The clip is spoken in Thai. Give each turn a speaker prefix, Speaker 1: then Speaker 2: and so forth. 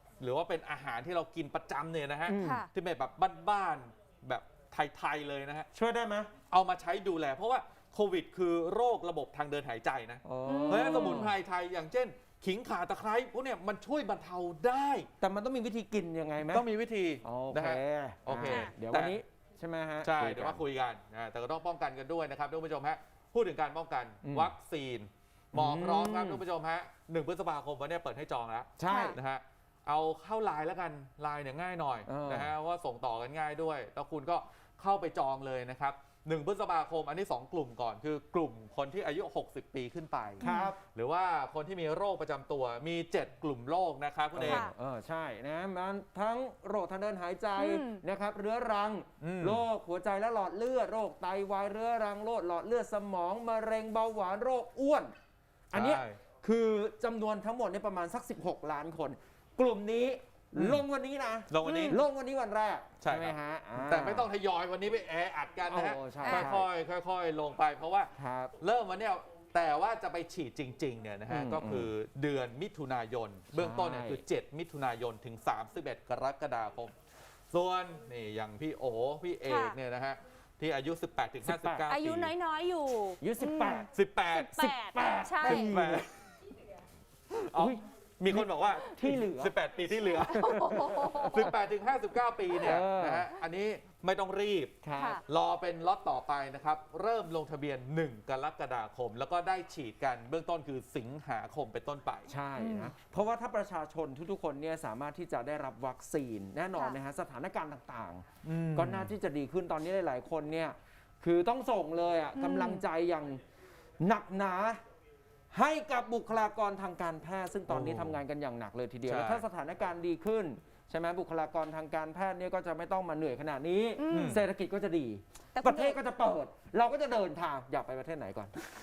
Speaker 1: หรือว่าเป็นอาหารที่เรากินประจำเนี่ยนะฮะ
Speaker 2: อืม
Speaker 3: ค่ะ
Speaker 1: ที่เป็นแบบบ้านๆแบบไทยๆเลยนะฮะ
Speaker 2: ช่วยได้ไหม
Speaker 1: เอามาใช้ดูแล เพราะว่าโควิด คือโรคระบบทางเดินหายใจนะ
Speaker 2: อ๋อ
Speaker 1: เพราะฉะนั้นสมุนไพรไทยอย่างเช่น ขิงข่าตะไคร้พวกเนี้ยมันช่วยบรรเทาได้
Speaker 2: แต่มันต้องมีวิธีกินยังไงไหม
Speaker 1: ต้องมีวิธี
Speaker 2: โอ
Speaker 1: นะ
Speaker 2: เค
Speaker 1: ฮะโอเคา
Speaker 2: เดี๋ยว
Speaker 1: แต่
Speaker 2: วันนี้ใช่ไหมฮะ
Speaker 1: ใช่
Speaker 2: คุกัน
Speaker 1: เดี๋ยวมาคุยกันนะแต่ก็ต้องป้องกันกันด้วยนะครับท่านผู้ชมฮะพูดถึงการป้องกัน
Speaker 2: อืม
Speaker 1: วัคซีนหมอพร้อมครับ
Speaker 2: อืม
Speaker 1: ท่านผู้ชมฮะหนึ่งพฤษภาคมวันเนี้ยเปิดให้จองแล้ว
Speaker 2: ใช่
Speaker 3: ค่ะ
Speaker 1: นะฮะเอาเข้าไลน์แล้วกันไลน์เนี่ยง่ายหน่อย
Speaker 2: เออ
Speaker 1: นะฮะว่าส่งต่อกันง่ายด้วยแล้วคุณก็เข้าไปจองเลยนะครับ หนึ่งพฤษภาคม อันนี้ 2 กลุ่มก่อนคือกลุ่มคนที่อายุ 60 ปีขึ้นไป
Speaker 2: ครับ
Speaker 1: หรือว่าคนที่มีโรคประจำตัวมี 7 กลุ่มโรคนะครับคุณเอก
Speaker 3: ค่ะ
Speaker 2: เออใช่นะมันทั้งโรคทางเดินหายใจ
Speaker 3: อืม
Speaker 2: นะครับ เรื้อรัง
Speaker 1: อืม
Speaker 2: โรคหัวใจและหลอดเลือดโรคไตวายเรื้อรังโรคหลอดเลือดสมองมะเร็งเบาหวานโรคอ้วน อันเนี้ย
Speaker 1: ใช่
Speaker 2: คือจำนวนทั้งหมดเนี่ยประมาณสัก 16 ล้านคน กลุ่มนี้
Speaker 1: อืม
Speaker 2: ลงวันนี้นะ
Speaker 1: ลงวันนี้
Speaker 2: ลงวันนี้วันแรก
Speaker 1: ใช่
Speaker 2: ไหม
Speaker 1: ครับ
Speaker 2: ฮะา
Speaker 1: แต่ไม่ต้องทยอยวันนี้ไปแออัดกันนะฮะ
Speaker 2: โอ้ใช่
Speaker 1: ค่อยๆค่อยๆ ลงไปเพราะว่า
Speaker 2: ครับ
Speaker 1: เริ่มวันเนี้ยแต่ว่าจะไปฉีดจริงๆเนี่ยนะฮะ
Speaker 2: อืม
Speaker 1: ก็คือเดือนมิถุนายน เบื้องต้นเนี่ยคือ 7 มิถุนายนถึง 31 กรกฎาคม ส่วนนี่อย่างพี่โอพี่เอก
Speaker 3: ค่ะ
Speaker 1: เนี่ยนะฮะที่อายุ 18ถึง59ปี
Speaker 3: อายุน้อยๆอยู่
Speaker 2: อายุสิบแปด
Speaker 1: 18
Speaker 3: 18 ใช่
Speaker 1: 18อ๋อ
Speaker 2: อุ๊ย
Speaker 1: มีคนบอกว่า
Speaker 2: ที่เหลือ
Speaker 1: 18 ปีที่เหลือ 18ถึง59 ปีเนี่ย
Speaker 2: เออ
Speaker 1: นะฮะอันนี้ไม่ต้องรีบ
Speaker 2: ครับ
Speaker 3: ค่ะ
Speaker 1: รอเป็นล็อตต่อไปนะครับ เริ่มลงทะเบียน 1 กรกฎาคม แล้วก็ได้ฉีดกันเบื้องต้นคือสิงหาคมเป็นต้นไป
Speaker 2: ใช่นะ เพราะว่าถ้าประชาชนทุกๆคนเนี่ยสามารถที่จะได้รับวัคซีนแน่นอน
Speaker 3: ค่ะ
Speaker 2: นะฮะสถานการณ์ต่าง
Speaker 1: อืม
Speaker 2: ๆก็น่าที่จะดีขึ้นตอนนี้หลายๆคนเนี่ยคือต้องส่งเลยอะ
Speaker 3: อืม
Speaker 2: กำลังใจอย่างหนักหนา ให้กับบุคลากรทางการแพทย์ ซึ่งตอนนี้
Speaker 1: โอ้
Speaker 2: ทำงานกันอย่างหนักเลยทีเดียว
Speaker 1: ใช่
Speaker 2: แล้วถ้าสถานการณ์ดีขึ้น ใช่ไหมบุคลากรทางการแพทย์เนี่ยก็จะไม่ต้องมาเหนื่อยขนาดนี้
Speaker 3: อืม
Speaker 2: เศรษฐกิจก็จะดี
Speaker 3: แต่
Speaker 2: ป
Speaker 3: คุณ
Speaker 2: ระเท
Speaker 3: เอ
Speaker 2: ศ
Speaker 3: ก
Speaker 2: ก็จะเปิด เราก็จะเดินทางอยากไปประเทศไหนก่อน